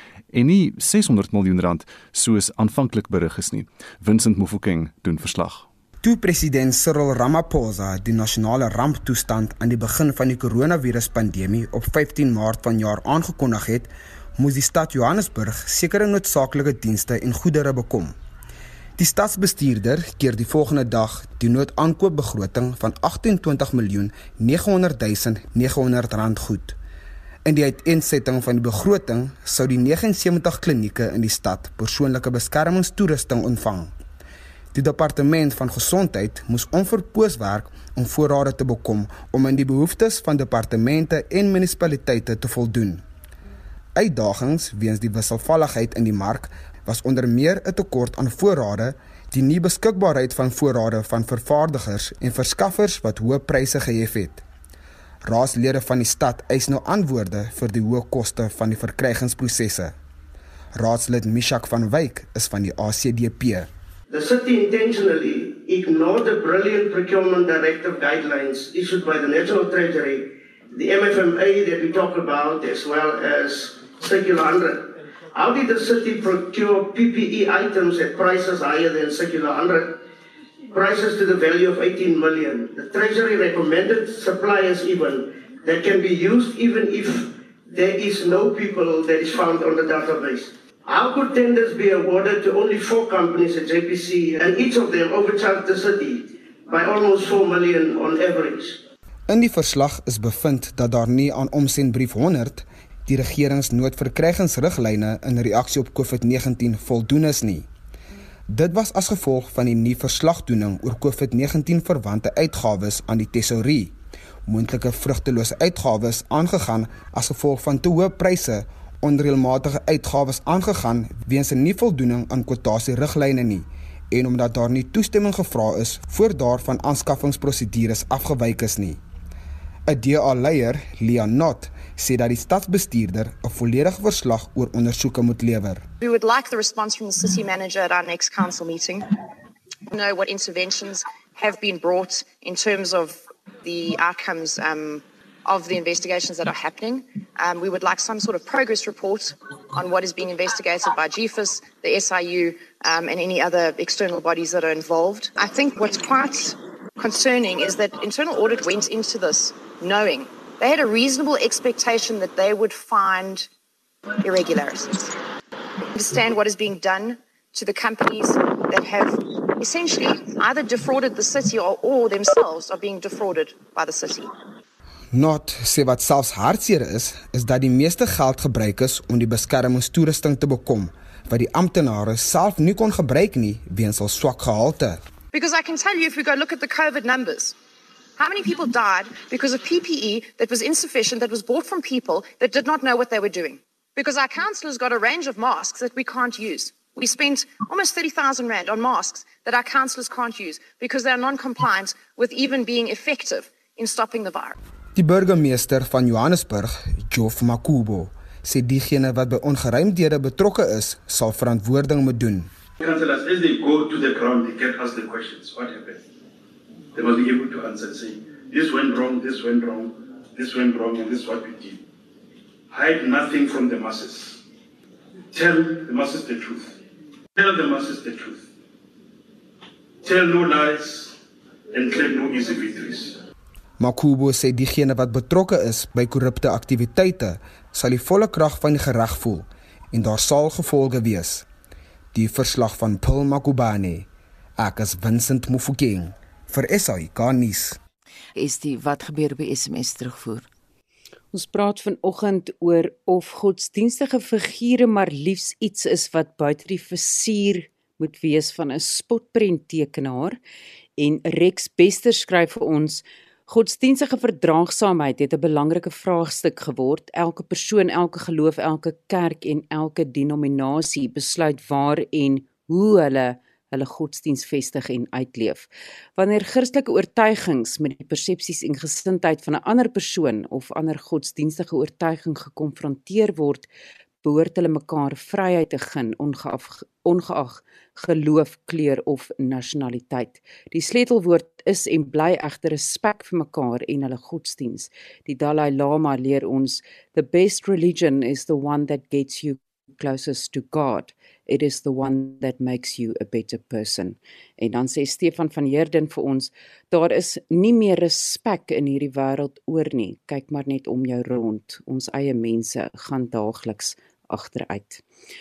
en nie 600 miljoen rand soos aanvanklik berig is nie. Vincent Mofokeng doen verslag. Toe president Cyril Ramaphosa die nasionale ramptoestand aan die begin van die koronaviruspandemie op 15 Maart vanjaar aangekondig het, moes die stad Johannesburg sekere noodsaaklike dienste en goedere bekom. Die stadsbestuurder keer die volgende dag die noodaankoopbegroting van 28 miljoen 900 900 rand goed. In die uiteensetting van die begroting sou die 79 klinieke in die stad persoonlike beskermingstoerusting ontvang. Die departement van gesondheid moes onverpoos werk om voorrade te bekom om aan die behoeftes van departemente en munisipaliteite te voldoen. Uitdagings weens die wisselvalligheid in die mark was onder meer 'n tekort aan voorrade, die nie beskikbaarheid van voorrade van vervaardigers en verskaffers wat hoë pryse gehef het. Raadslede van die stad eis nou antwoorde vir die hoë koste van die verkrygingsprosesse. Raadslid Mishak van Wyk is van die ACDP. The city intentionally ignored the brilliant procurement directive guidelines issued by the National Treasury, the MFMA that we talk about, as well as Circular 100. How did the city procure PPE items at prices higher than Circular 100? Prices to the value of 18 million. The Treasury recommended suppliers even that can be used even if there is no people that is found on the database. How could tenders be awarded to only four companies at JPC and each of them overcharged the city by almost 4 million on average? In die verslag is bevind dat daar nie aan omsendbrief 100 die regeringsnoodverkrygingsriglyne in reaksie op COVID-19 voldoen is nie. Dit was as gevolg van die nuwe verslagdoening oor COVID-19 verwante uitgawes aan die tesourie. Moontlike vrugtelose uitgawes aangegaan as gevolg van te hoë pryse onreëlmatige uitgawes aangegaan weens 'n nie voldoening aan kwotasie riglyne nie en omdat daar nie toestemming gevra is voor daarvan aanskaffingsprosedures afgewyk is nie. 'n DA-leier, Leonot, sê dat die stadsbestuurder 'n volledige verslag oor ondersoeke moet lewer. We would like the response from the city manager at our next council meeting. Know what interventions have been brought in terms of the outcomes um of the investigations that are happening. Um, we would like some sort of progress report on what is being investigated by GFIS, the SIU, um, and any other external bodies that are involved. I think what's quite concerning is that internal audit went into this knowing they had a reasonable expectation that they would find irregularities. Understand what is being done to the companies that have essentially either defrauded the city or, or themselves are being defrauded by the city. Not sê wat selfs hartseer is, is dat die meeste geld gebruik is om die beskermingstoerusting te bekom wat die amptenare self nie kon gebruik nie weens hul swak gehalte. Because I can tell you if we go look at the COVID numbers, how many people died because of PPE that was insufficient that was bought from people that did not know what they were doing? Because our councillors got a range of masks that we can't use. We spent almost 30,000 rand on masks that our councillors can't use because they are non-compliant with even being effective in stopping the virus. Die burgemeester van Johannesburg, Jof Makubo, sê diegene wat by ongeruimdhede betrokke is, sal verantwoording moet doen. Councillors, as they go to the ground, they get asked the questions. What happened? They must be able to answer and say, this went wrong, this went wrong, this went wrong, and this is what we did. Hide nothing from the masses. Tell the masses the truth. Tell the masses the truth. Tell no lies and claim no easy victories. Makubo sê diegene wat betrokke is by korrupte aktiwiteite sal die volle krag van die reg voel en daar sal gevolge wees. Die verslag van Paul Makubane, ek is Vincent Mufokeng vir SAI Garnis. Is die wat gebeur by SMS terugvoer? Ons praat vanoggend oor of godsdienstige figure maar liefs iets is wat buite die versier moet wees van 'n spotprenttekenaar en Rex Bester skryf vir ons Godsdienstige verdraagsaamheid het 'n belangrike vraagstuk geword. Elke persoon, elke geloof, elke kerk en elke denominasie besluit waar en hoe hulle hulle godsdiens vestig en uitleef. Wanneer Christelike oortuigings met die persepsies en gesindheid van 'n ander persoon of ander godsdienstige oortuiging gekonfronteer word, behoort hulle mekaar vryheid te gun ongeag ongeag geloof, kleur of nasionaliteit. Die sleutelwoord is en bly egter respek vir mekaar en hulle godsdiens. Die Dalai Lama leer ons, the best religion is the one that gets you closest to God. It is the one that makes you a better person. En dan sê Stefan van Heerden vir ons, daar is nie meer respek in hierdie wêreld oor nie. Kyk maar net om jou rond. Ons eie mense gaan daagliks agteruit.